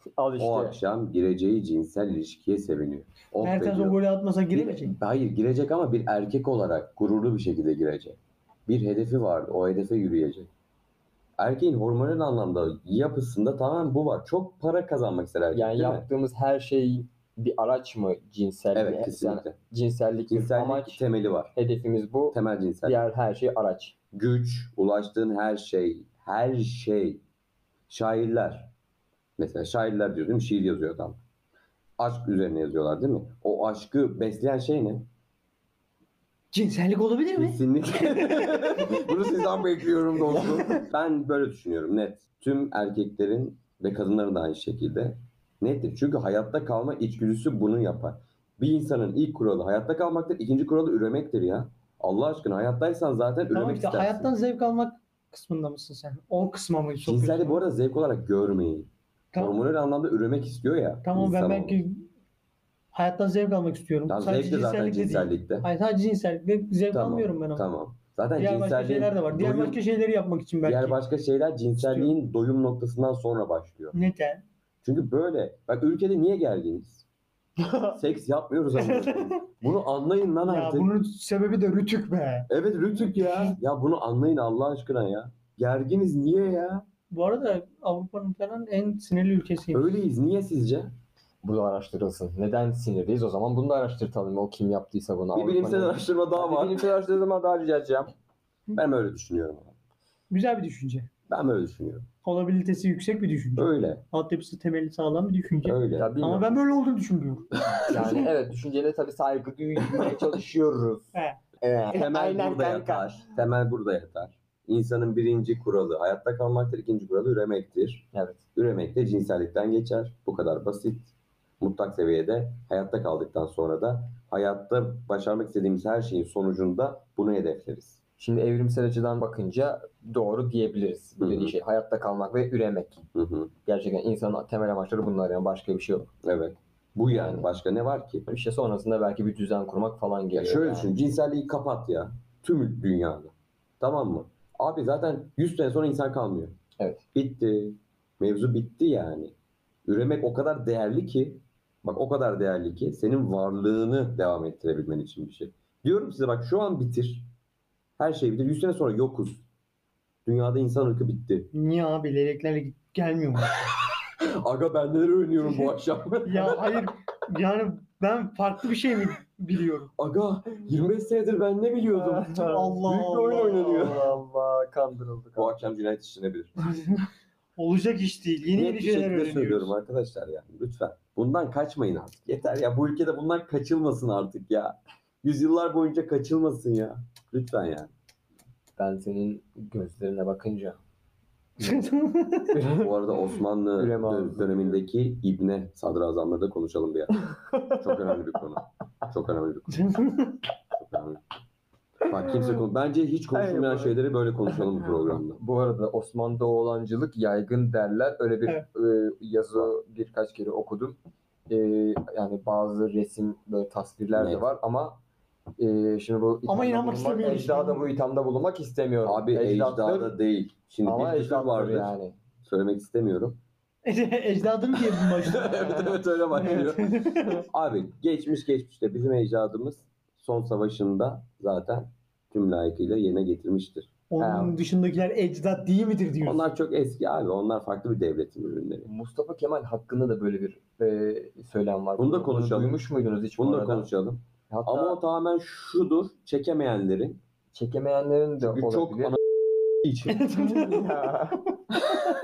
Al işte. O akşam gireceği cinsel ilişkiye seviniyor. Oh be Mertens o diyor. golü atmasa Bir- giremeyecek. Hayır girecek ama bir erkek olarak gururlu bir şekilde girecek. Bir hedefi vardı. O hedefe yürüyecek. Erkeğin hormonal anlamda yapısında tamamen bu var. Çok para kazanmak ister erkek Yani değil mi? yaptığımız her şey bir araç mı cinsellik? Evet kesinlikle. Yani cinsellik, Cinsellik amaç, temeli var. hedefimiz bu. Temel cinsellik. Diğer her şey araç. Güç, ulaştığın her şey, her şey. Şairler. Mesela şairler diyor değil mi? Şiir yazıyor adam. Aşk üzerine yazıyorlar değil mi? O aşkı besleyen şey ne? Cinsellik olabilir mi? Kesinlikle. Bunu sizden bekliyorum dostum. Ben böyle düşünüyorum net. Tüm erkeklerin ve kadınların da aynı şekilde nettir. Çünkü hayatta kalma içgüdüsü bunu yapar. Bir insanın ilk kuralı hayatta kalmaktır, ikinci kuralı üremektir ya. Allah aşkına hayattaysan zaten Tamam üremek işte istersin. hayattan zevk almak kısmında mısın sen? O kısma mı sokuyorsun? Cinselliği bu arada zevk olarak görmeyin. Tamam, Hormonal anlamda üremek istiyor ya. tamam ben insanoğlu. belki hayattan zevk almak istiyorum. Tamam, sadece zevk de zaten cinsellik de değil. cinsellikte. Hayır sadece cinsellikle zevk Tamam, almıyorum ben ama. Tamam. Zaten Diğer başka cinselliğin şeyler de var. Diğer doyum- başka şeyleri yapmak için belki. diğer başka şeyler cinselliğin doyum noktasından sonra başlıyor. Neden? Çünkü böyle. Bak ülkede niye gerginiz? Seks yapmıyoruz ama. Bunu anlayın lan Ya artık. bunun sebebi de rütük be. Evet Rütük ya. Ya bunu anlayın Allah aşkına ya. Gerginiz niye ya? Bu arada Avrupa'nın falan en sinirli ülkesiyim. Öyleyiz niye sizce? Bu da araştırılsın. Neden sinirdeyiz? O zaman bunu da araştırtalım. O kim yaptıysa bunu. Bir Avrupa'nın- bilimsel araştırma daha Bir var. bilimsel araştırma daha rica edeceğim. Ben öyle düşünüyorum. Güzel bir düşünce. Ben böyle düşünüyorum. Olabilitesi yüksek bir düşünce. Öyle. Altyapısı temeli sağlam bir düşünce. Öyle. Ya Ama bilmiyorum. ben böyle olduğunu düşünmüyorum. Yani evet düşüncene tabii saygı duymaya çalışıyoruz. Ee, He. Evet. Temel Aynen burada kanka. yatar. Temel burada yatar. İnsanın birinci kuralı hayatta kalmaktır. ikinci kuralı üremektir. Evet. Üremek de cinsellikten geçer. Bu kadar basit. Mutlak seviyede hayatta kaldıktan sonra da hayatta başarmak istediğimiz her şeyin sonucunda bunu hedefleriz. Şimdi evrimsel açıdan bakınca doğru diyebiliriz. Bu Hı hı. dediği şey hayatta kalmak ve üremek. Hı hı. Gerçekten insanın temel amaçları bunlar yani başka bir şey yok. Evet. Bu yani. Başka ne var ki? İşte sonrasında belki bir düzen kurmak falan Ya Ee, geliyor. şöyle yani. düşün. Cinselliği kapat ya. Tüm dünyada. Tamam mı? Abi zaten 100 sene sonra insan kalmıyor. Evet. Bitti. Mevzu bitti yani. Üremek o kadar değerli ki bak o kadar değerli ki senin varlığını devam ettirebilmen için bir şey. Diyorum size bak şu an bitir. Her şey bitir. 100 sene sonra yokuz. Dünyada insan ırkı bitti. Niye abi leleklerle gelmiyor mu? Aga ben neler öğreniyorum bu akşam. ya hayır yani ben farklı bir şey mi biliyorum? Aga 25 senedir ben ne biliyordum? Allah Büyük bir oyun Allah. oynanıyor. Allah Allah kandırıldık. Bu akşam cinayet işlenebilir. Olacak iş değil. Yeni Net yeni bir şeyler şekilde söylüyorum öğreniyoruz. arkadaşlar yani lütfen. Bundan kaçmayın artık. Yeter ya bu ülkede bundan kaçılmasın artık ya. Yüzyıllar boyunca kaçılmasın ya. Lütfen ya. Ben senin gözlerine bakınca Bu arada Osmanlı Ürem dö- ağzı. dönemindeki İbne sadrazamları da konuşalım bir ara. Çok önemli bir konu. Çok önemli bir konu. Çok önemli. Bak kimse konu. Bence hiç konuşulmayan Hayır, bu- şeyleri böyle konuşalım bu programda. bu arada Osmanlı'da oğlancılık yaygın derler. Öyle bir Evet. e, yazı birkaç kere okudum. E, yani bazı resim böyle tasvirler Evet. de var ama e, şimdi bu Ama ithamda inanmak bulunmak- istemiyorum. Ecdada bu ithamda bulunmak istemiyorum. Abi Ecdattır ecdada değil. Şimdi Ama bir küfür ecdattır vardır. yani. Söylemek istemiyorum. Ecdadım diye bu başlıyor. evet evet öyle başlıyor. Abi geçmiş geçmişte bizim ecdadımız son savaşında zaten tüm layıkıyla yerine getirmiştir. Onun dışındakiler ecdat değil midir diyorsun. Onlar çok eski abi. Onlar farklı bir devletin ürünleri. Mustafa Kemal hakkında da böyle bir e, söylem var. Bunu da konuşalım. Duymuş muydunuz hiç bu Bunu da arada? konuşalım. Hatta Ama o tamamen şudur. Çekemeyenlerin. çekemeyenlerin de Çünkü çok olabilir. ana için. Ya.